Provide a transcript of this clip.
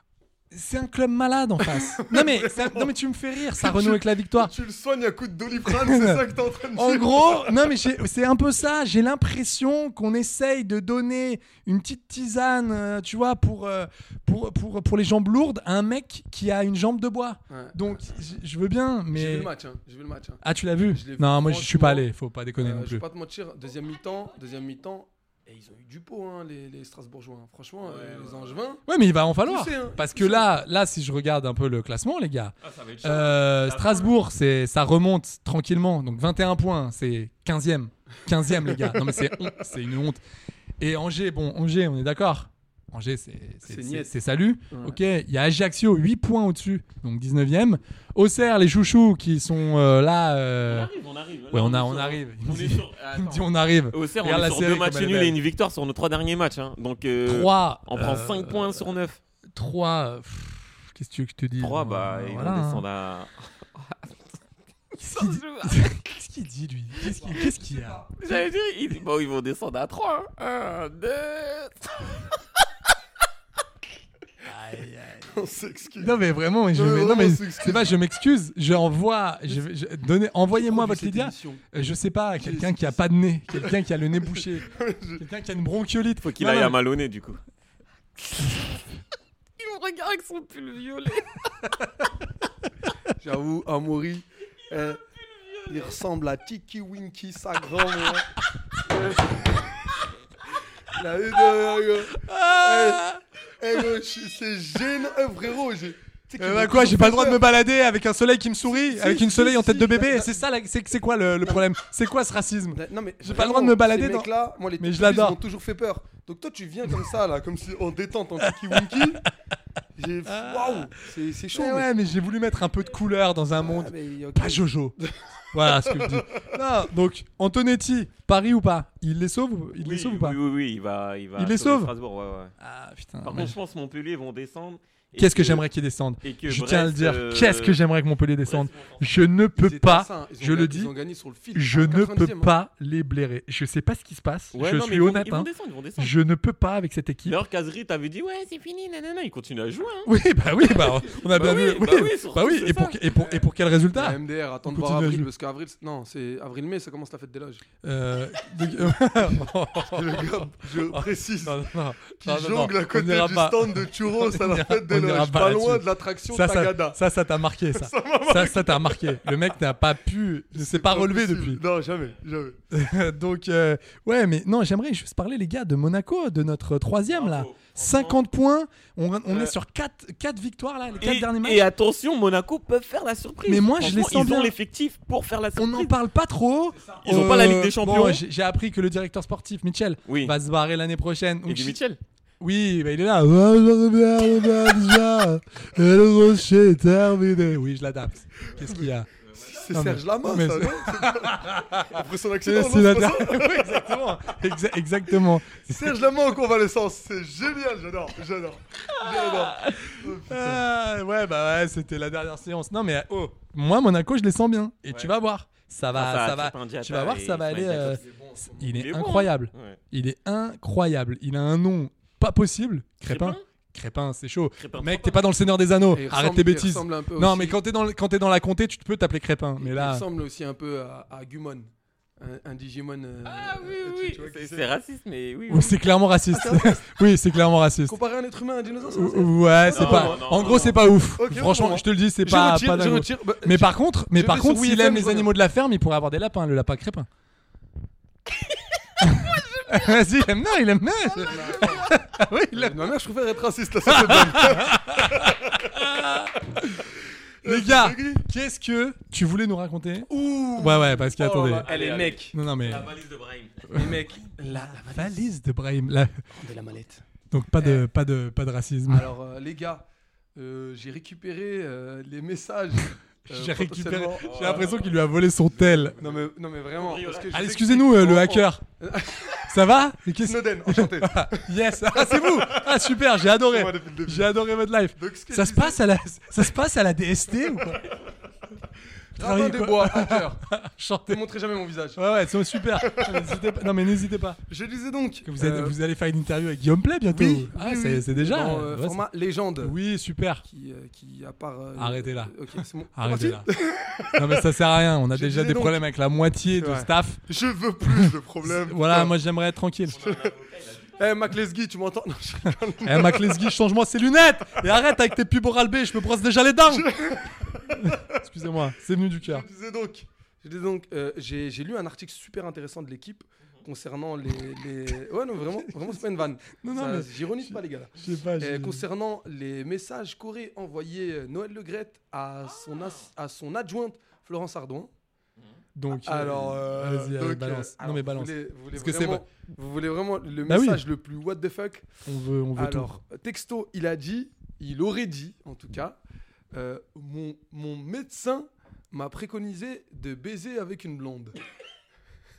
C'est un club malade en face. non mais ça- non mais tu me fais rire, ça renoue avec la victoire. Tu le soignes à coups de doliprane, c'est ça que t'es en train de dire. En gros, non mais j'ai- c'est un peu ça. J'ai l'impression qu'on essaye de donner une petite tisane, euh, tu vois, pour, euh, pour, pour, pour les jambes lourdes à un mec qui a une jambe de bois. Ouais. Donc j- je veux bien, J'ai vu mais le match, hein. J'ai vu le match. Hein. ah tu l'as vu Je l'ai vu, Non, moi je suis pas franchement. allé. Faut pas déconner Euh, non je vais plus. pas te mentir, deuxième mi-temps, deuxième mi-temps, et ils ont eu du pot, hein, les, les Strasbourgeois. hein. Franchement, euh, les Angevins. Ouais, mais il va en falloir. Poussez, hein, parce que poussez. là, là, si je regarde un peu le classement, les gars, euh, Strasbourg, c'est, ça remonte tranquillement. Donc 21 points, c'est 15e. 15e, les gars. Non, mais c'est, hon- c'est une honte. Et Angers, bon, Angers, on est d'accord. Angers, c'est, c'est, C'est c'est- niet. c'est salut. Ok, il y a Ajaccio, 8 points au-dessus, donc 19e. Auxerre, les chouchous qui sont euh, là. euh, On arrive, on arrive. Là, Ouais, on, a, est on sur- arrive. On est sur. Il me dit, Attends. on arrive. Au CER, on Regarde est la sur série, comme deux matchs elle est nuls et belle. une victoire sur nos trois derniers matchs. hein. Donc, euh, 3. on prend 5 points sur 9. 3. pff, Qu'est-ce que tu veux que je te dise 3, moi bah, ils Voilà, vont hein. descendre à. Qu'est-ce qu'il dit- Qu'est-ce qu'il dit, lui Qu'est-ce qu'il qu'est-ce qu'il y a J'allais dire, ils... bon, ils vont descendre à hein. 3. 1, 2. On s'excuse. Non, mais vraiment, je, Non, mais mais- non, mais vraiment, c'est excuse. c'est pas, je m'excuse. Je envoie. Je, vais- je- donnez- Envoyez-moi votre Lydia. Euh, Je sais pas, quelqu'un qui a pas de nez, quelqu'un qui a le nez bouché, quelqu'un qui a une bronchiolite. Faut qu'il Non, aille non, à Malonnet, du coup. J'avoue, Amaury, euh, il ressemble à Tiki Winky, sa grand-mère. Euh, Il a eu de. Ah. Eh, eh, gros, je- c'est gênant, Eh, frérot. j'ai- tu sais qu'ils Euh, m'ont bah quoi, j'ai toujours pas fait le droit de peur. me balader avec un soleil qui me sourit, Si, avec une si, soleil en si, tête de si, bébé. la- C'est ça, la- c'est c'est quoi le, le problème C'est quoi ce racisme Non mais J'ai pas le droit de me balader Ces dans- mecs-là, moi les Mais je touristes l'adore. m'ont toujours fait peur. Donc toi tu viens comme ça là, comme si en détente en tiki winky. J'ai waouh, c'est c'est chaud. Ah, Mais Ah. Eh ouais, Bah, mais j'ai voulu mettre un peu de couleur dans un monde mais il y a- pas Jojo. voilà ce que je dis. Non, donc Antonetti, Paris ou pas Il les sauve ou- Il les sauve ou pas oui, oui, oui, il va. Il, va Il les sauver sauve Strasbourg, ouais, ouais. Ah putain. Par moi, contre, je pense que Montpellier vont descendre. et Qu'est-ce que j'aimerais qu'ils descendent et que Je Brest, tiens à le dire. euh, Qu'est-ce que j'aimerais que Montpellier descende Je ne ils peux étaient à pas, ça, ils ont je gagné- le dis, Ils ont gagné sur le fil. je en ne peux 90e, hein. pas les blairer. Je sais pas ce qui se passe. Ouais, je non, mais suis ils vont- honnête. Ils vont hein. descendre, ils vont descendre. Je ne peux pas avec cette équipe. Leur caserie, t'avais dit, ouais, c'est fini, nanana. Ils continuent à jouer, hein. Oui, bah oui, bah on a Bah bien oui, vu. bah oui, surtout, bah oui. c'est Et pour, ça. et pour et pour quel résultat La MDR, attends de On voir continue à jouer. avril parce qu'avril, c'est- non c'est avril-mai, ça commence la fête des loges. Euh, donc- Je précise. Non, non, non. Qui Oh. Non, non, non. jongle à On côté n'ira du pas. stand de churros à la fête des revenir loge, à pas loin de l'attraction ça, Tagada. Ça, ça, ça t'a marqué, ça. Ça m'a ça, ça t'a marqué. Le mec n'a pas pu, ne s'est pas, relevé depuis. Non, jamais, jamais. Donc, euh, ouais, mais non, j'aimerais juste parler, les gars, de Monaco, de notre troisième, là. 50 points, on, on Euh, est sur 4, victoires, là, les 4 Et, derniers matchs. et attention, Monaco peut faire la surprise. Mais moi, je les Franchement, sens Ils ont bien. l'effectif pour faire la On surprise. n'en parle pas trop. Euh, Ils ont pas la Ligue des Champions. bon, j'ai Bah, j'ai appris que le directeur sportif, Mitchell, Oui. va se barrer l'année prochaine. Donc, du je- Mitchell. Oui, bah, il est là. Et le rocher est terminé. Oui, je l'adapte. Qu'est-ce qu'il y a C'est Non, mais- Serge Lama, mais ça, c'est- non Après son accident, C'est non, c'est c'est pas la ça Oui, exactement. Exa- exactement. Serge Lama en convalescence, c'est génial, j'adore, j'adore. j'adore. Ah, ouais, bah ouais, c'était la dernière séance. Non, mais oh, moi, Monaco, je les sens bien. Et tu vas voir. Ça va, Ah, ça va, bah, ça va. Tripin Diatta Tu vas voir, et ça va aller. Ismail euh, Jakobs. c- il est, Il est bon, incroyable. hein. Ouais. Il est incroyable. Il a un nom pas possible. Crépin. Crépin Crépin, c'est chaud. Crépin Mec, Crépin. t'es pas dans le Seigneur des Anneaux. Et il Oh, Arrête ressemble- tes il bêtises. ressemble un peu Non, aussi- mais quand t'es dans, le- quand t'es dans la comté, tu te peux t'appeler Crépin. Mais Il là. ressemble aussi un peu à, à Gumon, un, un Digimon. euh, Ah oui, euh, tu- oui, tu vois qui c'est- c'est raciste, mais oui. Oh, C'est clairement raciste. Ah, oui, c'est clairement raciste. Comparer un être humain à un dinosaure, c'est raciste. Ouais, c'est Non, pas. non, non, en non, gros, non. c'est pas ouf. Ok, Franchement, bon. je te le dis, c'est Je pas. retire, pas je dingo. retire. Bah, Mais je- par contre, mais je par vais contre, sur s'il WFM, aime je les reviens. animaux de la ferme, il pourrait avoir des lapins, le lapin crépin. Vas-y, il aime non, il aime non. Ah oui, il aime. Ma mère, je préfère être raciste, là, ça c'est dingue. Les gars, qu'est-ce que tu voulais nous raconter Ouh Ouais, ouais, parce que Oh là attendez. là, Elle est mec, Non, non, mais valise de Brahim. les mecs, la, la valise de Brahim. là. de la mallette. Donc pas de, pas de, pas de racisme. Alors, euh, les gars, euh, j'ai récupéré euh, les messages. euh, J'ai récupéré. potentiellement- J'ai l'impression qu'il lui a volé son tel. Non mais, non mais vraiment. parce que je Allez, sais excusez-nous, que- euh, le Oh, oh, hacker. Ça va Mais qu'est-ce- Snowden, enchanté. Yes, ah, c'est vous. Ah super, j'ai adoré. Moi, depuis le début. J'ai adoré votre live. Donc, ce que Ça je se disais- passe à la ça se passe à la DST ou quoi Rabbin Travailler des quoi bois, hacker. Ne Chanter. montrez jamais mon visage. Ouais ouais, c'est super. N'hésitez pas- Non mais n'hésitez pas. Je disais donc. Que vous allez euh, vous allez faire une interview avec Guillaume Play bientôt. oui, ah, oui, c'est oui, c'est déjà dans, euh, ouais, format c'est- légende. Oui, super. Qui, euh, qui à part. euh, Arrêtez là. Ok, c'est bon. Arrêtez là. Parti. Non mais ça sert à rien, on a Je déjà disais des donc- problèmes avec la moitié de Ouais. staff. Je veux plus le problème. Voilà, moi j'aimerais être tranquille. Eh, Mac Lesguy, tu m'entends Non, je rigole. Eh Mac Lesguy, change-moi ses lunettes et arrête avec tes pubs au ralbé, je me brosse déjà les dents. Excusez-moi, c'est venu du cœur. Je disais donc. Je disais donc. euh, J'ai j'ai lu un article super intéressant de l'équipe concernant les, les- Ouais, non, vraiment, vraiment, c'est pas une vanne. Non, non, Ça- mais- J'ironise pas, les gars. là. Je sais pas. Euh, j'ai- concernant les messages qu'aurait envoyé euh, Noël Legrette à, son as- à son adjointe Florence Ardouin. Donc, euh, Alors, euh, vas-y, allez, donc, euh, balance. alors, non, mais vous balance. voulez- Vous voulez, Parce que c'est vraiment, vous voulez vraiment le Bah oui. message le plus what the fuck On veut, on veut Alors, texto, il a dit, il aurait dit en tout cas, euh, mon, mon médecin m'a préconisé de baiser avec une blonde. tout.